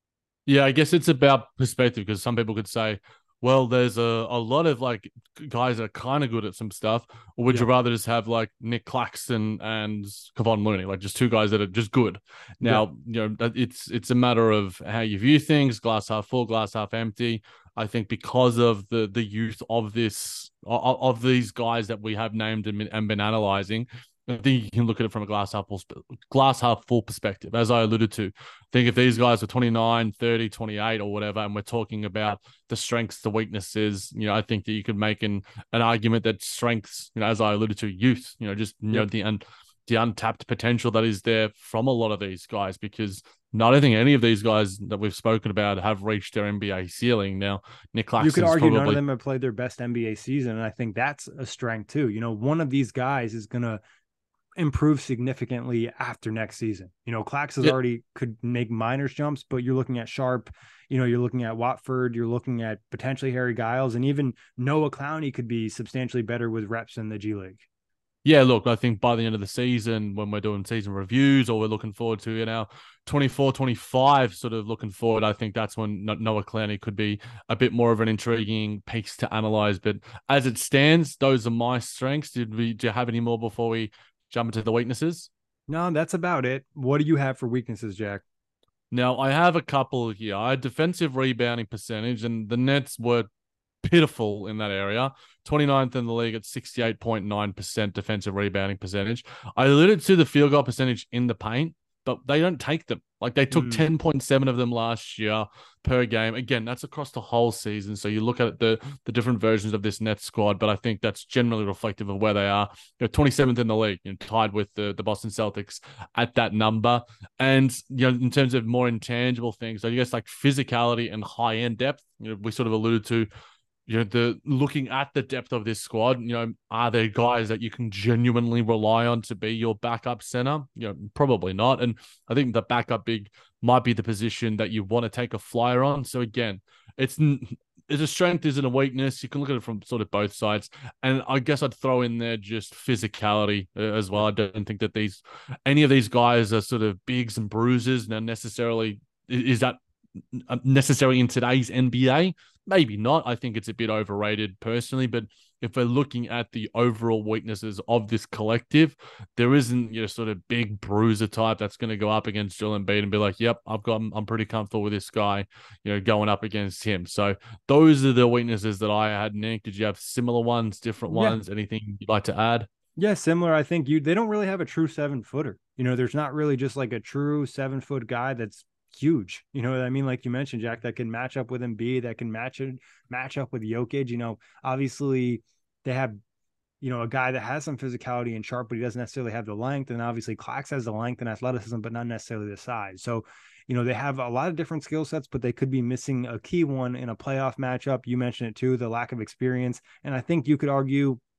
Yeah, I guess it's about perspective because some people could say, well, there's a, a lot of like guys that are kind of good at some stuff, or would yeah. you rather just have like Nic Claxton and Kevon Looney, like just two guys that are just good? Now, yeah. you know, it's it's a matter of how you view things, glass half full, glass half empty. I think because of the the youth of this of, of these guys that we have named and, and been analyzing, I think you can look at it from a glass half full, glass half full perspective. As I alluded to, I think if these guys are 29, 30, 28 or whatever, and we're talking about the strengths, the weaknesses, you know, I think that you could make an, an argument that strengths, you know, as I alluded to, youth, you know, just, you know, the, un, the untapped potential that is there from a lot of these guys because I don't think any of these guys that we've spoken about have reached their NBA ceiling. Now, Nic Claxton. You could argue probably... none of them have played their best NBA season, and I think that's a strength too. You know, one of these guys is going to improve significantly after next season. You know, Clax has yeah. already could make minors jumps, but you're looking at Sharpe, you know, you're looking at Watford, you're looking at potentially Harry Giles, and even Noah Clowney could be substantially better with reps in the G League. Yeah, look, I think by the end of the season, when we're doing season reviews or we're looking forward to, you know, 24, 25, sort of looking forward, I think that's when Noah Clowney could be a bit more of an intriguing piece to analyze. But as it stands, those are my strengths. Did we, do you have any more before we jump into the weaknesses? No, that's about it. What do you have for weaknesses, Jac? Now, I have a couple here. I had defensive rebounding percentage, and the Nets were pitiful in that area. 29th in the league at 68.9% defensive rebounding percentage. I alluded to the field goal percentage in the paint but they don't take them. Like they took mm. 10.7 of them last year per game. Again, that's across the whole season. So you look at the the different versions of this net squad, but I think that's generally reflective of where they are. They're 27th in the league, you know, tied with the, the Boston Celtics at that number. And you know, in terms of more intangible things, I guess like physicality and high end depth, you know, we sort of alluded to you know, the looking at the depth of this squad, you know, are there guys that you can genuinely rely on to be your backup center? You know, probably not. And I think the backup big might be the position that you want to take a flyer on. So again, it's it's a strength, isn't a weakness. You can look at it from sort of both sides. And I guess I'd throw in there just physicality uh, as well. I don't think that these any of these guys are sort of bigs and bruises. Now necessarily is that necessary in today's NBA? Maybe not. I think it's a bit overrated personally, but if we're looking at the overall weaknesses of this collective, there isn't your sort of big bruiser type that's going to go up against Joel Embiid and be like, "Yep, I've got, I'm pretty comfortable with this guy," you know, going up against him. So those are the weaknesses that I had. Nick, did you have similar ones, different ones? Yeah. Anything you'd like to add? Yeah, similar. I think you they don't really have a true seven footer. You know, there's not really just like a true seven foot guy that's huge. You know what I mean? Like you mentioned, Jac, that can match up with Embiid, that can match it, match up with Jokic. You know, obviously they have, you know, a guy that has some physicality and Sharpe, but he doesn't necessarily have the length. And obviously Clax has the length and athleticism, but not necessarily the size. So, you know, they have a lot of different skill sets, but they could be missing a key one in a playoff matchup. You mentioned it too, the lack of experience. And I think you could argue